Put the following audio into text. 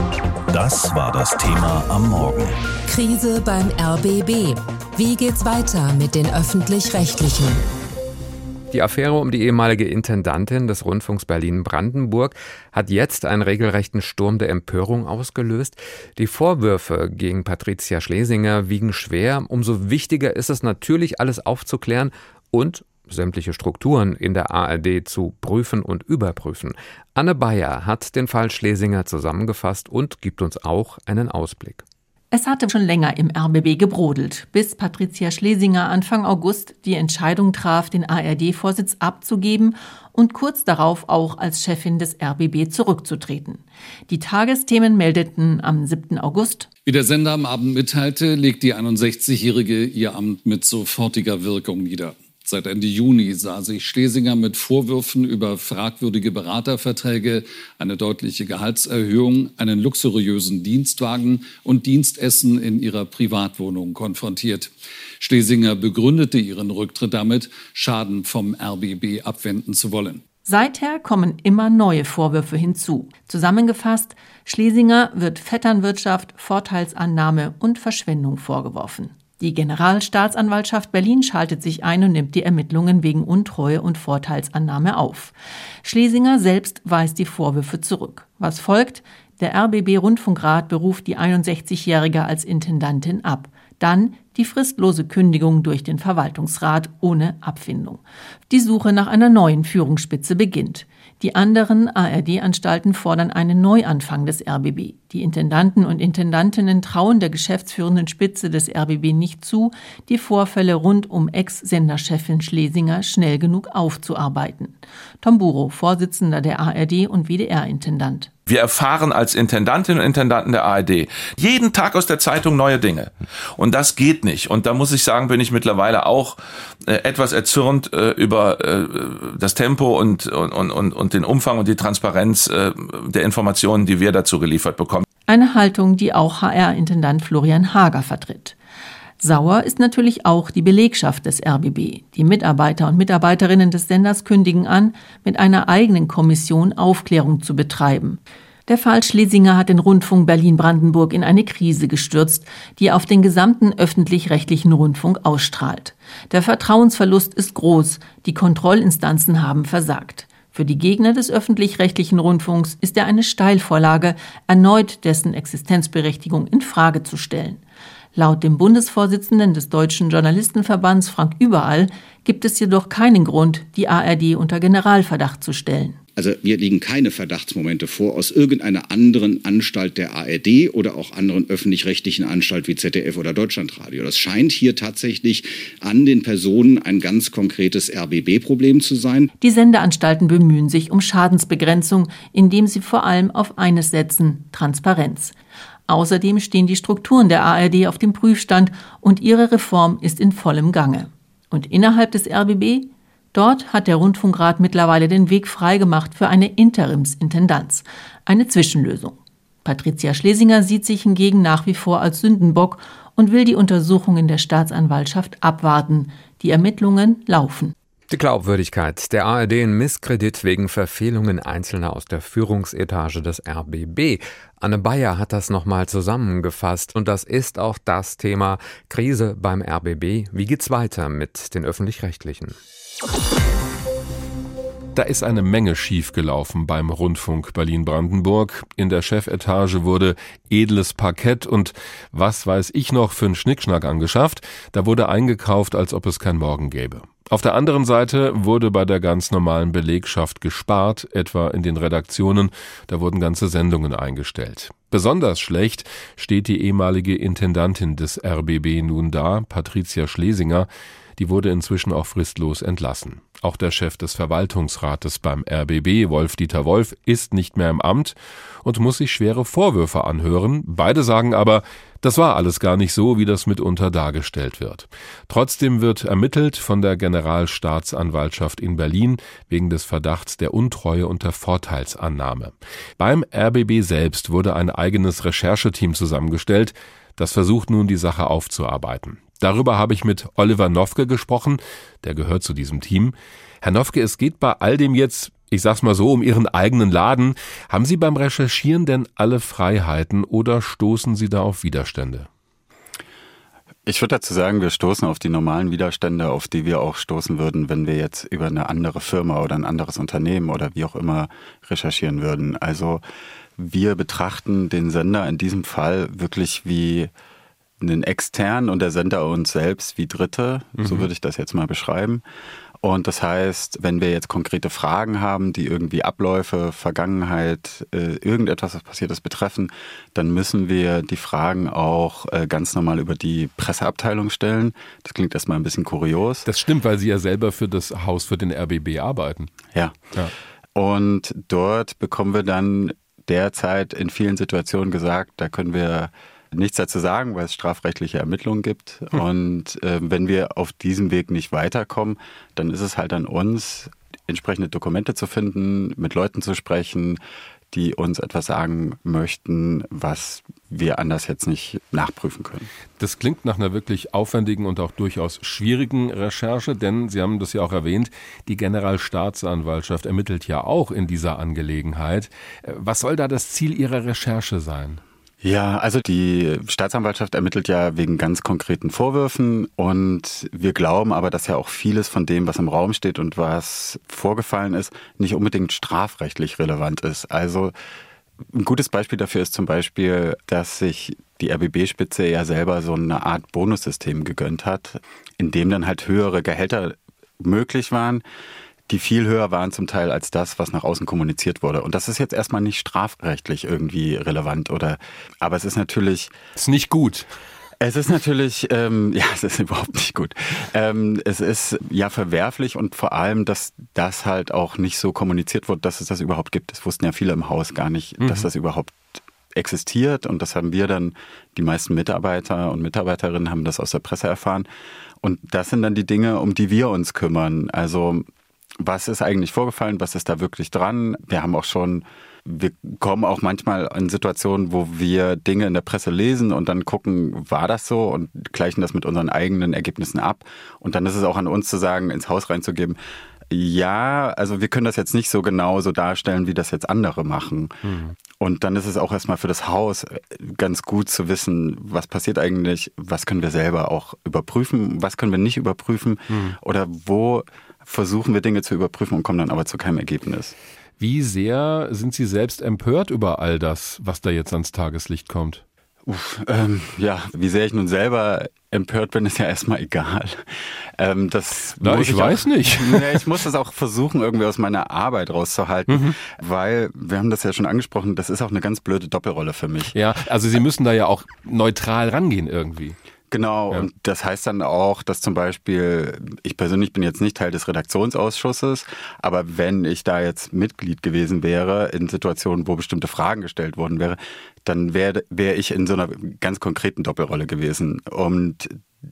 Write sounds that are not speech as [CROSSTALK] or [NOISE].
Das war das Thema am Morgen. Krise beim RBB. Wie geht's weiter mit den öffentlich-rechtlichen? Die Affäre um die ehemalige Intendantin des Rundfunks Berlin-Brandenburg hat jetzt einen regelrechten Sturm der Empörung ausgelöst. Die Vorwürfe gegen Patricia Schlesinger wiegen schwer. Umso wichtiger ist es natürlich, alles aufzuklären und sämtliche Strukturen in der ARD zu prüfen und überprüfen. Anne Bayer hat den Fall Schlesinger zusammengefasst und gibt uns auch einen Ausblick. Es hatte schon länger im RBB gebrodelt, bis Patricia Schlesinger Anfang August die Entscheidung traf, den ARD-Vorsitz abzugeben und kurz darauf auch als Chefin des RBB zurückzutreten. Die Tagesthemen meldeten am 7. August. Wie der Sender am Abend mitteilte, legt die 61-Jährige ihr Amt mit sofortiger Wirkung nieder. Seit Ende Juni sah sich Schlesinger mit Vorwürfen über fragwürdige Beraterverträge, eine deutliche Gehaltserhöhung, einen luxuriösen Dienstwagen und Dienstessen in ihrer Privatwohnung konfrontiert. Schlesinger begründete ihren Rücktritt damit, Schaden vom RBB abwenden zu wollen. Seither kommen immer neue Vorwürfe hinzu. Zusammengefasst, Schlesinger wird Vetternwirtschaft, Vorteilsannahme und Verschwendung vorgeworfen. Die Generalstaatsanwaltschaft Berlin schaltet sich ein und nimmt die Ermittlungen wegen Untreue und Vorteilsannahme auf. Schlesinger selbst weist die Vorwürfe zurück. Was folgt? Der RBB Rundfunkrat beruft die 61-Jährige als Intendantin ab. Dann die fristlose Kündigung durch den Verwaltungsrat ohne Abfindung. Die Suche nach einer neuen Führungsspitze beginnt. Die anderen ARD-Anstalten fordern einen Neuanfang des RBB. Die Intendanten und Intendantinnen trauen der geschäftsführenden Spitze des RBB nicht zu, die Vorfälle rund um Ex-Senderchefin Schlesinger schnell genug aufzuarbeiten. Tom Buro, Vorsitzender der ARD und WDR-Intendant. Wir erfahren als Intendantinnen und Intendanten der ARD jeden Tag aus der Zeitung neue Dinge. Und das geht nicht. Und da muss ich sagen, bin ich mittlerweile auch äh, etwas erzürnt äh, über äh, das Tempo und, und, und, und den Umfang und die Transparenz der Informationen, die wir dazu geliefert bekommen. Eine Haltung, die auch HR-Intendant Florian Hager vertritt. Sauer ist natürlich auch die Belegschaft des RBB. Die Mitarbeiter und Mitarbeiterinnen des Senders kündigen an, mit einer eigenen Kommission Aufklärung zu betreiben. Der Fall Schlesinger hat den Rundfunk Berlin-Brandenburg in eine Krise gestürzt, die auf den gesamten öffentlich-rechtlichen Rundfunk ausstrahlt. Der Vertrauensverlust ist groß, die Kontrollinstanzen haben versagt. Für die Gegner des öffentlich-rechtlichen Rundfunks ist er eine Steilvorlage, erneut dessen Existenzberechtigung in Frage zu stellen. Laut dem Bundesvorsitzenden des Deutschen Journalistenverbands Frank Überall gibt es jedoch keinen Grund, die ARD unter Generalverdacht zu stellen. Also mir liegen keine Verdachtsmomente vor aus irgendeiner anderen Anstalt der ARD oder auch anderen öffentlich-rechtlichen Anstalt wie ZDF oder Deutschlandradio. Das scheint hier tatsächlich an den Personen ein ganz konkretes RBB-Problem zu sein. Die Sendeanstalten bemühen sich um Schadensbegrenzung, indem sie vor allem auf eines setzen, Transparenz. Außerdem stehen die Strukturen der ARD auf dem Prüfstand und ihre Reform ist in vollem Gange. Und innerhalb des RBB? Dort hat der Rundfunkrat mittlerweile den Weg freigemacht für eine Interimsintendanz, eine Zwischenlösung. Patricia Schlesinger sieht sich hingegen nach wie vor als Sündenbock und will die Untersuchungen der Staatsanwaltschaft abwarten. Die Ermittlungen laufen. Die Glaubwürdigkeit der ARD in Misskredit wegen Verfehlungen Einzelner aus der Führungsetage des RBB. Anne Bayer hat das nochmal zusammengefasst und das ist auch das Thema Krise beim RBB. Wie geht's weiter mit den öffentlich-rechtlichen? Da ist eine Menge schiefgelaufen beim Rundfunk Berlin-Brandenburg. In der Chefetage wurde edles Parkett und was weiß ich noch für einen Schnickschnack angeschafft. Da wurde eingekauft, als ob es kein Morgen gäbe. Auf der anderen Seite wurde bei der ganz normalen Belegschaft gespart, etwa in den Redaktionen, da wurden ganze Sendungen eingestellt. Besonders schlecht steht die ehemalige Intendantin des RBB nun da, Patricia Schlesinger, die wurde inzwischen auch fristlos entlassen. Auch der Chef des Verwaltungsrates beim RBB, Wolf-Dieter Wolf, ist nicht mehr im Amt und muss sich schwere Vorwürfe anhören. Beide sagen aber, das war alles gar nicht so, wie das mitunter dargestellt wird. Trotzdem wird ermittelt von der Generalstaatsanwaltschaft in Berlin wegen des Verdachts der Untreue und der Vorteilsannahme. Beim RBB selbst wurde ein eigenes Rechercheteam zusammengestellt, das versucht nun die Sache aufzuarbeiten. Darüber habe ich mit Oliver Nofke gesprochen, der gehört zu diesem Team. Herr Nofke, es geht bei all dem jetzt ich sag's mal so, um Ihren eigenen Laden. Haben Sie beim Recherchieren denn alle Freiheiten oder stoßen Sie da auf Widerstände? Ich würde dazu sagen, wir stoßen auf die normalen Widerstände, auf die wir auch stoßen würden, wenn wir jetzt über eine andere Firma oder ein anderes Unternehmen oder wie auch immer recherchieren würden. Also wir betrachten den Sender in diesem Fall wirklich wie einen externen und der Sender uns selbst wie Dritte, mhm. so würde ich das jetzt mal beschreiben. Und das heißt, wenn wir jetzt konkrete Fragen haben, die irgendwie Abläufe, Vergangenheit, äh, irgendetwas, was passiert ist, betreffen, dann müssen wir die Fragen auch äh, ganz normal über die Presseabteilung stellen. Das klingt erstmal ein bisschen kurios. Das stimmt, weil Sie ja selber für das Haus, für den RBB arbeiten. Ja. ja. Und dort bekommen wir dann derzeit in vielen Situationen gesagt, da können wir nichts dazu sagen, weil es strafrechtliche Ermittlungen gibt. Hm. Und äh, wenn wir auf diesem Weg nicht weiterkommen, dann ist es halt an uns, entsprechende Dokumente zu finden, mit Leuten zu sprechen, die uns etwas sagen möchten, was wir anders jetzt nicht nachprüfen können. Das klingt nach einer wirklich aufwendigen und auch durchaus schwierigen Recherche, denn Sie haben das ja auch erwähnt, die Generalstaatsanwaltschaft ermittelt ja auch in dieser Angelegenheit. Äh, was soll da das Ziel Ihrer Recherche sein? Ja, also die Staatsanwaltschaft ermittelt ja wegen ganz konkreten Vorwürfen und wir glauben aber, dass ja auch vieles von dem, was im Raum steht und was vorgefallen ist, nicht unbedingt strafrechtlich relevant ist. Also ein gutes Beispiel dafür ist zum Beispiel, dass sich die RBB-Spitze ja selber so eine Art Bonussystem gegönnt hat, in dem dann halt höhere Gehälter möglich waren die viel höher waren zum Teil als das, was nach außen kommuniziert wurde. Und das ist jetzt erstmal nicht strafrechtlich irgendwie relevant oder, aber es ist natürlich. Ist nicht gut. Es ist natürlich, ähm, [LAUGHS] ja, es ist überhaupt nicht gut. Ähm, es ist ja verwerflich und vor allem, dass das halt auch nicht so kommuniziert wird, dass es das überhaupt gibt. Es wussten ja viele im Haus gar nicht, mhm. dass das überhaupt existiert und das haben wir dann, die meisten Mitarbeiter und Mitarbeiterinnen haben das aus der Presse erfahren. Und das sind dann die Dinge, um die wir uns kümmern. Also was ist eigentlich vorgefallen, was ist da wirklich dran. Wir haben auch schon, wir kommen auch manchmal in Situationen, wo wir Dinge in der Presse lesen und dann gucken, war das so und gleichen das mit unseren eigenen Ergebnissen ab. Und dann ist es auch an uns zu sagen, ins Haus reinzugeben, ja, also wir können das jetzt nicht so genau so darstellen, wie das jetzt andere machen. Mhm. Und dann ist es auch erstmal für das Haus ganz gut zu wissen, was passiert eigentlich, was können wir selber auch überprüfen, was können wir nicht überprüfen mhm. oder wo versuchen wir Dinge zu überprüfen und kommen dann aber zu keinem Ergebnis. Wie sehr sind Sie selbst empört über all das, was da jetzt ans Tageslicht kommt? Uff, ähm, ja, wie sehr ich nun selber empört bin, ist ja erstmal egal. Ähm, das Na, ich, ich weiß auch, nicht. [LAUGHS] Ja, ich muss das auch versuchen, irgendwie aus meiner Arbeit rauszuhalten, mhm. weil wir haben das ja schon angesprochen, das ist auch eine ganz blöde Doppelrolle für mich. Ja, also Sie müssen da ja auch neutral rangehen irgendwie. Genau, ja. und das heißt dann auch, dass zum Beispiel, ich persönlich bin jetzt nicht Teil des Redaktionsausschusses, aber wenn ich da jetzt Mitglied gewesen wäre in Situationen, wo bestimmte Fragen gestellt worden wäre, dann wäre wär ich in so einer ganz konkreten Doppelrolle gewesen. Und